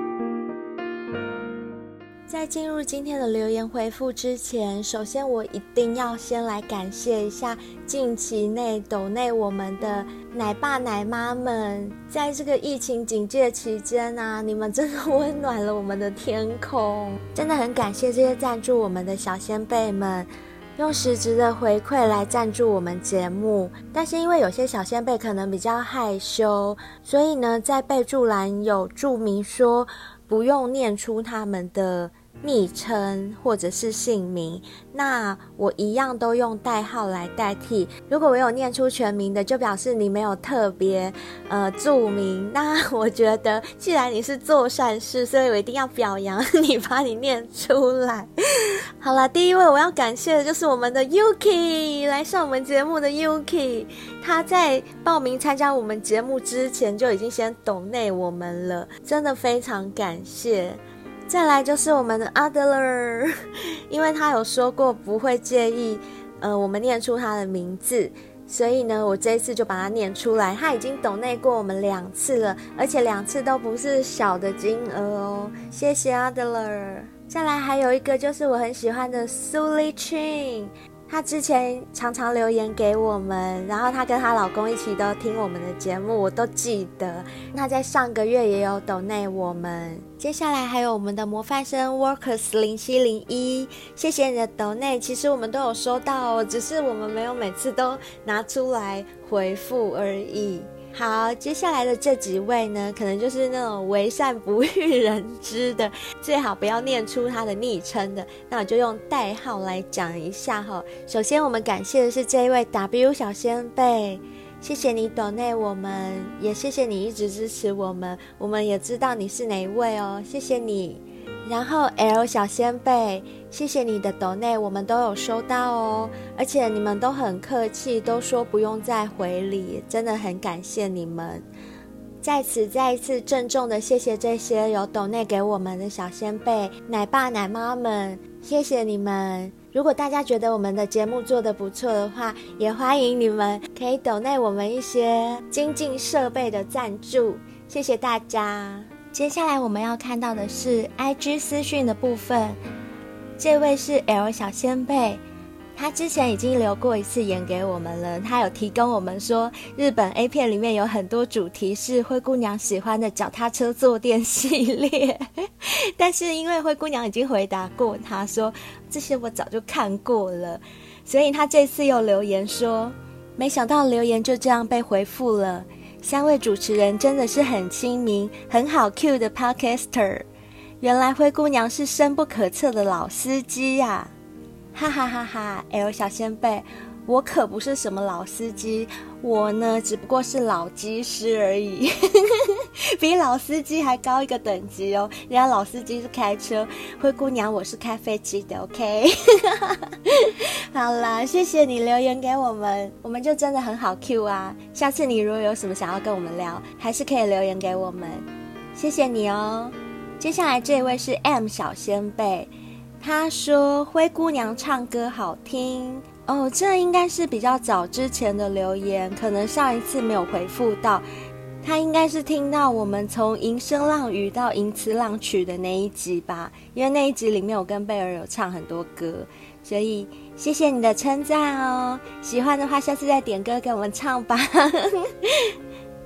在进入今天的留言回复之前，首先我一定要先来感谢一下近期内抖内我们的奶爸奶妈们，在这个疫情警戒期间啊，你们真的温暖了我们的天空，真的很感谢这些赞助我们的小先辈们。用实质的回馈来赞助我们节目，但是因为有些小先辈可能比较害羞，所以呢，在备注栏有注明说不用念出他们的昵称或者是姓名，那我一样都用代号来代替。如果我有念出全名的，就表示你没有特别呃注明。那我觉得，既然你是做善事，所以我一定要表扬你，把你念出来。好了，第一位我要感谢的就是我们的 Yuki 来上我们节目的 Yuki，他在报名参加我们节目之前就已经先懂内我们了，真的非常感谢。再来就是我们的 Adler，因 为他有说过不会介意，呃，我们念出他的名字，所以呢，我这一次就把它念出来。他已经抖内过我们两次了，而且两次都不是小的金额哦。谢谢 Adler。再来还有一个就是我很喜欢的苏丽 Chin，她之前常常留言给我们，然后她跟她老公一起都听我们的节目，我都记得。她在上个月也有抖内我们。接下来还有我们的模范生 Workers 零七零一，谢谢你的抖内，其实我们都有收到哦，只是我们没有每次都拿出来回复而已。好，接下来的这几位呢，可能就是那种为善不欲人知的，最好不要念出他的昵称的。那我就用代号来讲一下哈。首先，我们感谢的是这一位 W 小先辈，谢谢你懂内我们，也谢谢你一直支持我们，我们也知道你是哪一位哦，谢谢你。然后 L 小先辈，谢谢你的抖内，我们都有收到哦，而且你们都很客气，都说不用再回礼，真的很感谢你们。在此再一次郑重的谢谢这些有抖内给我们的小先辈、奶爸、奶妈们，谢谢你们！如果大家觉得我们的节目做得不错的话，也欢迎你们可以抖内我们一些精进设备的赞助，谢谢大家。接下来我们要看到的是 IG 私讯的部分，这位是 L 小先辈，他之前已经留过一次言给我们了，他有提供我们说，日本 A 片里面有很多主题是灰姑娘喜欢的脚踏车坐垫系列， 但是因为灰姑娘已经回答过他说这些我早就看过了，所以他这次又留言说，没想到留言就这样被回复了。三位主持人真的是很亲民、很好 Q 的 Podcaster，原来灰姑娘是深不可测的老司机呀、哈哈哈哈！L 小先辈，我可不是什么老司机，我呢只不过是老技师而已， 比老司机还高一个等级哦。人家老司机是开车，灰姑娘我是开飞机的，OK 好啦，谢谢你留言给我们，我们就真的很好 Q 啊。下次你如果有什么想要跟我们聊，还是可以留言给我们，谢谢你哦。接下来这位是 M 小先辈，他说灰姑娘唱歌好听哦，这应该是比较早之前的留言，可能上一次没有回复到。他应该是听到我们从《吟声浪语》到《吟词浪曲》的那一集吧，因为那一集里面我跟贝尔有唱很多歌，所以谢谢你的称赞哦。喜欢的话，下次再点歌给我们唱吧。